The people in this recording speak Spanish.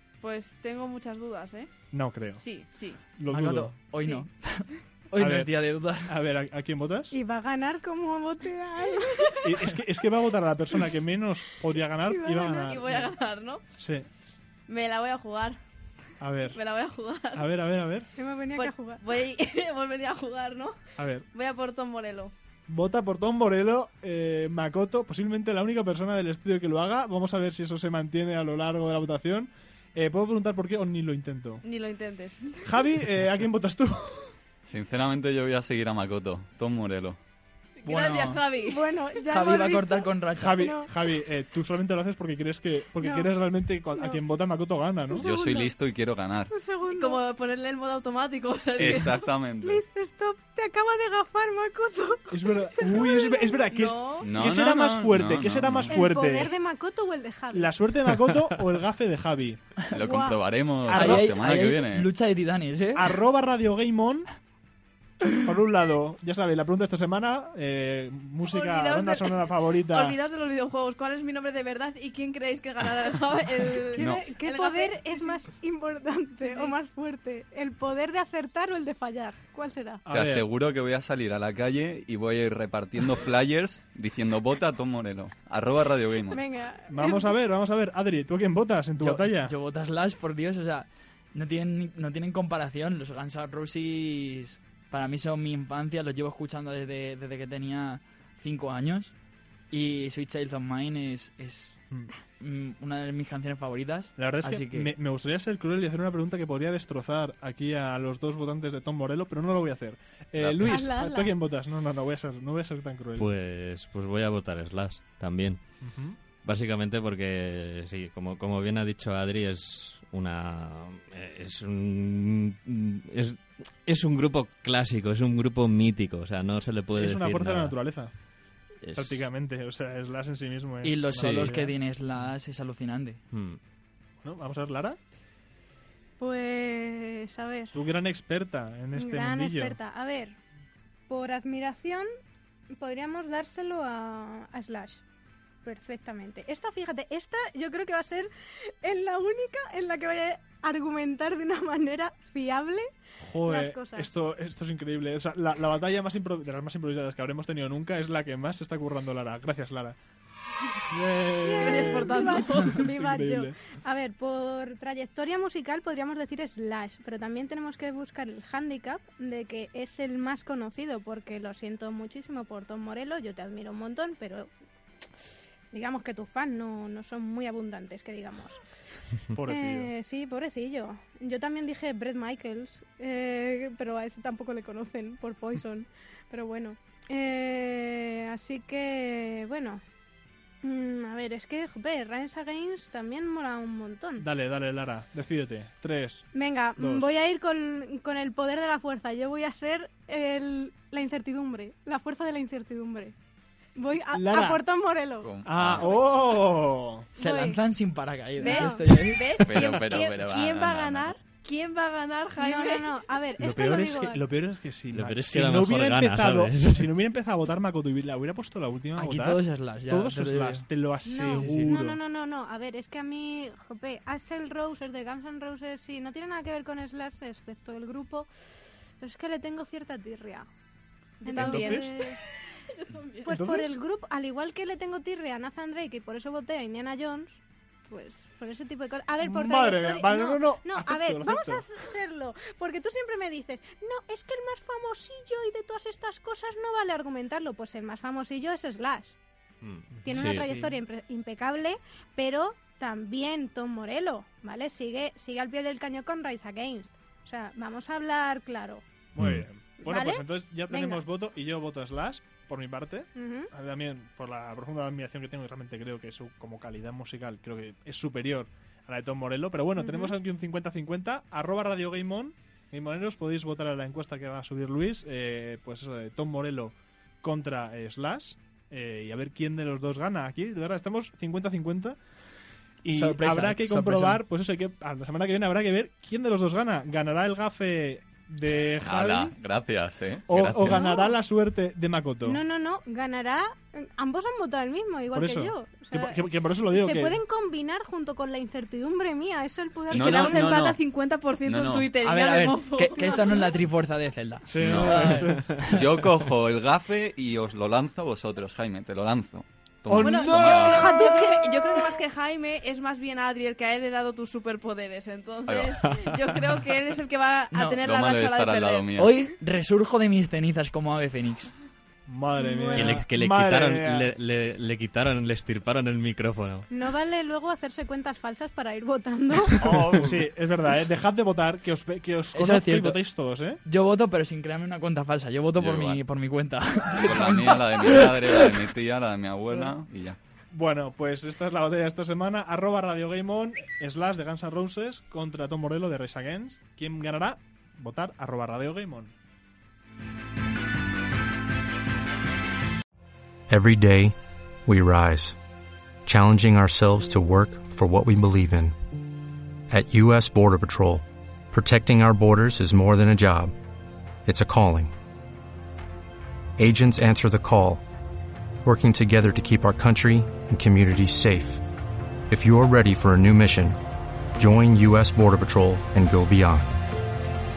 Pues tengo muchas dudas, ¿eh? No creo. Sí, sí. Lo Makoto, dudo. hoy Sí. no. hoy A no ver. es día de dudas. A ver, ¿a, a quién votas? Y va a ganar como boteal. Eh, es, que, es que va a votar a la persona que menos podría ganar y va a ganar. Y voy a ganar, ¿no? Sí. Me la voy a jugar. A ver, Me la voy a jugar. a ver, a ver, a ver. Que me venía Voy- que a jugar. Voy volvería a jugar, ¿no? A ver. Voy a por Tom Morello. Vota por Tom Morello, eh, Makoto, posiblemente la única persona del estudio que lo haga. Vamos a ver si eso se mantiene a lo largo de la votación. Eh, Puedo preguntar por qué o ni lo intento. Ni lo intentes. Javi, eh, ¿a quién votas tú? Sinceramente yo voy a seguir a Makoto, Tom Morello. Bueno, Gracias, Javi. Bueno, ya Javi hemos va a visto- cortar con racha. Javi, No. Javi eh, tú solamente lo haces porque crees que porque No. quieres realmente cu- a No. quien vota Makoto gana, ¿no? Yo soy segundo. listo y quiero ganar. Un segundo. Como ponerle el modo automático. ¿sabes? Exactamente. Listo, stop. Te acaba de gafar, Makoto. Es verdad. Uy, es, ver- es verdad. ¿Qué, es- No. No, qué no, será no, más fuerte? no, ¿Qué no, será no. más ¿El poder fuerte? de Makoto o el de Javi? ¿La suerte de Makoto o el gafe de Javi? Lo Guau. comprobaremos Ahí la hay- semana ahí que hay viene. Lucha de titanes, ¿eh? arroba Radio Game On. Por un lado, ya sabéis, la pregunta esta semana, eh, música, Olvidaos banda de- sonora favorita. Olvidaos de los videojuegos. ¿Cuál es mi nombre de verdad y quién creéis que ganará el Javi? El... No. ¿Qué- ¿Qué El poder gafe. es más importante Sí, sí. o más fuerte? ¿El poder de acertar o el de fallar? ¿Cuál será? A Te ver, aseguro que voy a salir a la calle y voy a ir repartiendo flyers diciendo vota a Tom Morello. Arroba Radio Gamer. Venga. Vamos a ver, vamos a ver. Adri, ¿tú a quién votas en tu yo, batalla? Yo voto a Slash, por Dios, o sea, no tienen, no tienen comparación. Los Guns N' Roses para mí son mi infancia, los llevo escuchando desde, desde que tenía 5 años. Y Sweet Child of Mine es, es Mm. mm, una de mis canciones favoritas. La verdad es así que, Me, me gustaría ser cruel y hacer una pregunta que podría destrozar aquí a los dos votantes de Tom Morello, pero no lo voy a hacer. Eh, Dale. Luis, Hazla, ¿tú hazla. a quién votas? No, no, no voy a ser, no voy a ser tan cruel. Pues, pues voy a votar Slash también. Ujú. Básicamente porque, sí, como, como bien ha dicho Adri, es una. eh, Es un. mm, Es, es un grupo clásico, es un grupo mítico, o sea, no se le puede Es una decir fuerza de la nada. naturaleza, Es- prácticamente. O sea, Slash en sí mismo es... Y los Sí. solos que tiene Slash es alucinante. Hmm. ¿No? Vamos a ver, Lara, Pues, a ver. tú gran experta en este gran mundillo. experta. A ver, por admiración podríamos dárselo a, a Slash. Perfectamente. Esta, fíjate, esta yo creo que va a ser en la única en la que vaya a argumentar de una manera fiable. Joder, las cosas. Esto, esto es increíble. O sea, la, la batalla más impro- de las más improvisadas que habremos tenido nunca es la que más se está currando Lara. Gracias, Lara. Gracias por tanto. Viva Es increíble. yo. A ver, por trayectoria musical podríamos decir Slash, pero también tenemos que buscar el handicap de que es el más conocido, porque lo siento muchísimo por Tom Morello, yo te admiro un montón, pero digamos que tus fans no, no son muy abundantes, que digamos. Pobrecillo. Eh, sí, pobrecillo. Yo también dije Brett Michaels, eh, pero a ese tampoco le conocen por Poison. pero bueno. Eh, así que, bueno. Mm, a ver, es que, joder, Rise Against también mola un montón. Dale, dale, Lara. Decídete. Tres. Venga, Dos. mm, voy a ir con, con el poder de la fuerza. Yo voy a ser el, la incertidumbre. La fuerza de la incertidumbre. Voy a, Lara. a por Tom Morello. Con- ¡Ah! ¡Oh! Se Voy. lanzan sin paracaídas. ¿Ves? Esto ya es- ¿Ves? Pero, ¿Quién, pero, quién- pero, va, quién no, va a no, no. ganar? ¿Quién va a ganar, No, Jaime? no, no. A ver, Lo esto peor, lo es digo. eh. que, lo peor es que si, Lo Ma- peor es si que la no mejor hubiera gana, empezado, ¿sabes? si no hubiera empezado a votar Makoto y la hubiera puesto la última a Aquí votar, todos Slash. Ya, todos te lo digo Slash, te lo aseguro. No, no, no, no, no, no. A ver, es que a mí, jope, Axel Rose es de Guns N' Roses sí, no tiene nada que ver con Slash, excepto el grupo. Pero es que le tengo cierta tirria. también. Entonces, Pues por ¿Entonces? el grupo, al igual que le tengo tirria a Nathan Drake y por eso voté a Indiana Jones, pues por ese tipo de cosas. A ver, por Madre trayectoria- mía, vale, no, no, acepto, a ver, lo vamos a acepto. hacerlo. Porque tú siempre me dices, no, es que el más famosillo y de todas estas cosas no vale argumentarlo. Pues el más famosillo es Slash. Hmm. Tiene Sí. una trayectoria impe- impecable, pero también Tom Morello, ¿vale? Sigue, sigue al pie del cañón con Rise Against. O sea, vamos a hablar claro. Muy Mm. bien. Bueno, ¿Vale? pues entonces ya Venga. tenemos voto y yo voto a Slash, por mi parte. Ujú. A mí Ah, también por la profunda admiración que tengo y realmente creo que su como calidad musical creo que es superior a la de Tom Morello pero bueno Ujú. tenemos aquí un 50-50 arroba Radio Game On Gameoneros podéis votar a la encuesta que va a subir Luis eh, pues eso de Tom Morello contra eh, Slash eh, y a ver quién de los dos gana. Aquí, de verdad, estamos 50-50. Y Sorpresa, habrá que sorpresa. comprobar, pues eso, hay que, a la semana que viene habrá que ver quién de los dos gana. ¿Ganará el gafe de Javi Ala, gracias, ¿eh? o, o Gracias. ganará la suerte de Makoto? No, no, no, ganará. Ambos han votado el mismo, igual por que eso. yo. O que, sea, por- que- que por eso lo digo. eh, se que, pueden combinar junto con la incertidumbre mía, eso el poder No, que no, damos Quedamos en- en pata no. 50% No, no. en Twitter. A y ver, ya a de ver, mofo. que, que esta no es la trifuerza de Zelda. Sí, No. no, A esto ver, Yo cojo el gafe y os lo lanzo a vosotros, Jaime, te lo lanzo. Toma. ¡Oh, Bueno, no! yo, yo creo, yo creo que más que Jaime es más bien Adri el que ha heredado tus superpoderes. Entonces, yo creo que él es el que va a No, tener Lo la malo racha de la de estar al lado perder. mío. Hoy resurjo de mis cenizas como ave fénix. Madre mía. Que le, que le Madre quitaron, mía. le, le- le quitaron, le estirparon el micrófono. No vale luego hacerse cuentas falsas para ir votando. Oh, sí, es verdad, ¿eh? dejad de votar, que os, ve- que os Eso es conozco y cierto. votéis todos, ¿eh? Yo voto, pero sin crearme una cuenta falsa. Yo voto Yo por mi, igual. por mi cuenta. Con la mía, la de mi padre, la de mi tía, la de mi abuela y ya. Bueno, pues esta es la batalla de esta semana. Arroba Radio Game On, slash de Guns N' Roses contra Tom Morello de Race Against. ¿Quién ganará? Votar arroba Radio Game On. Every day, we rise, challenging ourselves to work for what we believe in. At U.S. Border Patrol, protecting our borders is more than a job, it's a calling. Agents answer the call, working together to keep our country and communities safe. If you're ready for a new mission, join U.S. Border Patrol and go beyond.